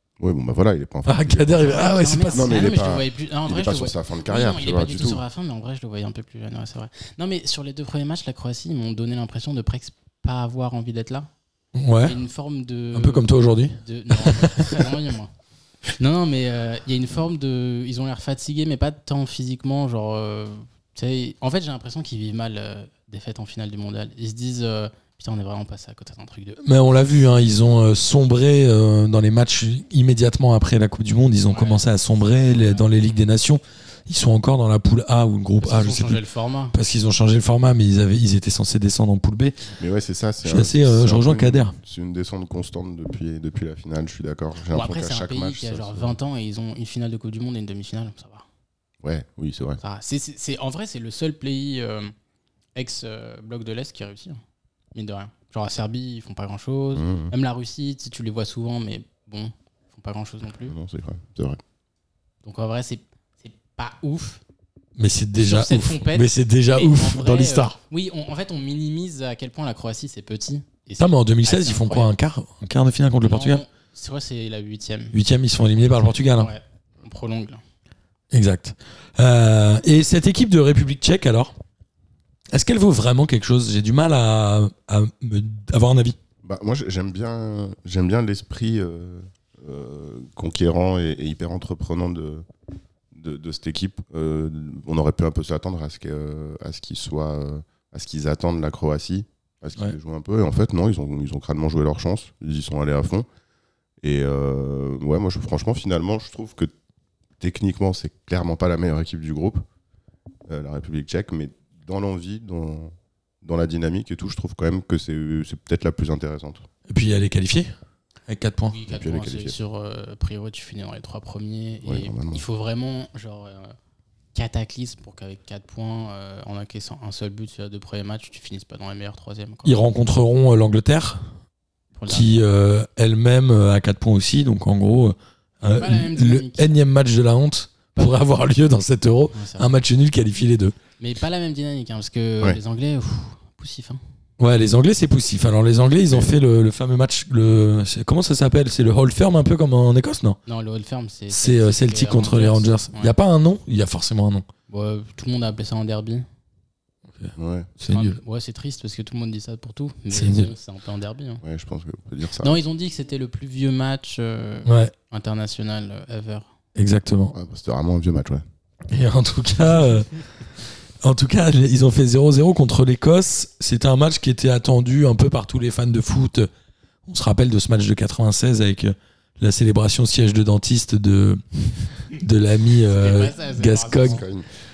Ouais, bon, bah voilà, il est pas en Ah, fin de Kader, il- ah ouais, Non, c'est mais- pas Non, mais ah il est je le pas- voyais plus- ah, en Il vrai, est je pas le sur voyais- sa fin de Oui, carrière, non, il tu est vois, pas du du tout tout. sur la fin, mais en vrai, je le voyais un peu plus jeune, ouais, c'est vrai. Non, mais sur les deux premiers matchs, la Croatie, ils m'ont donné l'impression de presque pas avoir envie d'être là. Il y Ouais, a une forme de. un peu comme toi aujourd'hui. de- Non, très loin, moi. Non, non, mais euh, il y a une forme de. Ils ont l'air fatigués, mais pas tant physiquement. Genre. euh, tu sais, En fait, j'ai l'impression qu'ils vivent mal euh, des fêtes en finale du mondial. Ils se disent euh, Putain, on est vraiment passé à côté d'un truc de. Mais on l'a vu, hein, ils ont euh, sombré euh, dans les matchs immédiatement après la Coupe du Monde. Ils ont Ouais. commencé à sombrer les- dans les Ligues des Nations. Ils sont encore dans la poule A ou le groupe Ils A, ont je sais changé plus. le format. Parce qu'ils ont changé le format, mais ils, avaient, ils étaient censés descendre en poule B. Mais ouais, c'est ça. c'est Je suis un- assez, euh, c'est je un rejoins peu une- Kader. C'est une descente constante depuis, depuis la finale, je suis d'accord. J'ai Bon, l'impression après, c'est qu'à un chaque pays match. qui a ça, genre c'est- 20 ans et ils ont une finale de Coupe du Monde et une demi-finale. Ça va. Ouais, oui, c'est vrai. Ça va. C'est- c'est- c'est- en vrai, c'est le seul pays euh, ex-bloc de l'Est qui réussit. hein. Mine de rien. Genre la Serbie, ils font pas grand chose. Mmh. Même la Russie, tu sais, tu les vois souvent, mais bon, ils font pas grand chose non plus. Non, c'est vrai. C'est vrai. Donc en vrai, c'est c'est pas ouf. Mais c'est déjà Sur cette ouf. compète. Mais c'est déjà Mais en ouf vrai, dans l'histoire. euh, oui, on- en fait, on minimise à quel point la Croatie c'est petit. Et c'est- Putain, mais en Ah, 2016, c'est ils font quoi un quart, un quart de finale contre le Non, Portugal C'est quoi, c'est la huitième. Huitième, ils sont éliminés par le Portugal. hein. Ouais, on prolonge. là. Exact. Euh, et cette équipe de République tchèque, alors, est-ce qu'elle vaut vraiment quelque chose J'ai du mal à, à me- avoir un avis. Bah, moi, j'ai- j'aime bien, j'aime bien l'esprit euh, euh, conquérant et, et hyper entreprenant de, de, de cette équipe. Euh, on aurait pu un peu s'attendre à ce que- à ce qu'ils soient, euh, à ce qu'ils attendent la Croatie, à ce qu'ils Ouais. les jouent un peu. Et en fait, non, ils ont, ils ont crânement joué leur chance. Ils y sont allés à fond. Et euh, ouais, moi, je, franchement, finalement, je trouve que techniquement, c'est clairement pas la meilleure équipe du groupe, euh, la République tchèque, mais dans l'envie, dans, dans la dynamique et tout, je trouve quand même que c'est c'est peut-être la plus intéressante. Et puis, elle est qualifiée avec 4 points. Oui, puis, elle est 80, c'est qualifiée. sur euh, Priori, tu finis dans les trois premiers. Ouais, et normalement. il faut vraiment, genre, euh, cataclysme pour qu'avec 4 points, euh, en encaissant un seul but sur les deux premiers matchs, tu finisses pas dans les meilleurs troisièmes. quoi. Ils rencontreront euh, l'Angleterre, Pour le qui euh, elle-même euh, a 4 points aussi. Donc, en gros, euh, Pas la même le dynamique. énième match de la honte pourrait avoir lieu dans cet euro. dernier. Ouais, c'est vrai. Un match nul qualifie les deux. Mais pas la même dynamique, hein, parce que Ouais. les Anglais, pff, poussif. hein. Ouais, les Anglais, c'est poussif. Alors, les Anglais, ils ont fait le, le fameux match. Le, c'est- comment ça s'appelle C'est le Hall Firm, un peu comme en Écosse, non Non, le Old Firm, c'est. C'est euh, Celtic euh, contre les Rangers. Il Ouais. n'y a pas un nom Il y a forcément un nom. Bon, euh, tout le monde a appelé ça un derby. Ouais, C'est Enfin, nul. Ouais, c'est triste parce que tout le monde dit ça pour tout. Mais C'est c'est nul. c'est un peu un derby. hein. ouais je pense qu'on peut dire ça. Non, ils ont dit que c'était le plus vieux match euh, Ouais, international euh, ever. exactement. Ouais, bah, C'était vraiment un vieux match, ouais. Et en tout cas, euh, en tout cas les- ils ont fait 0-0 contre l'Écosse. C'était un match qui était attendu un peu par tous les fans de foot. On se rappelle de ce match de 96 avec euh, la célébration siège de dentiste de, de l'ami euh, C'était pas ça, c'est Gascogne, marrant. Gascogne.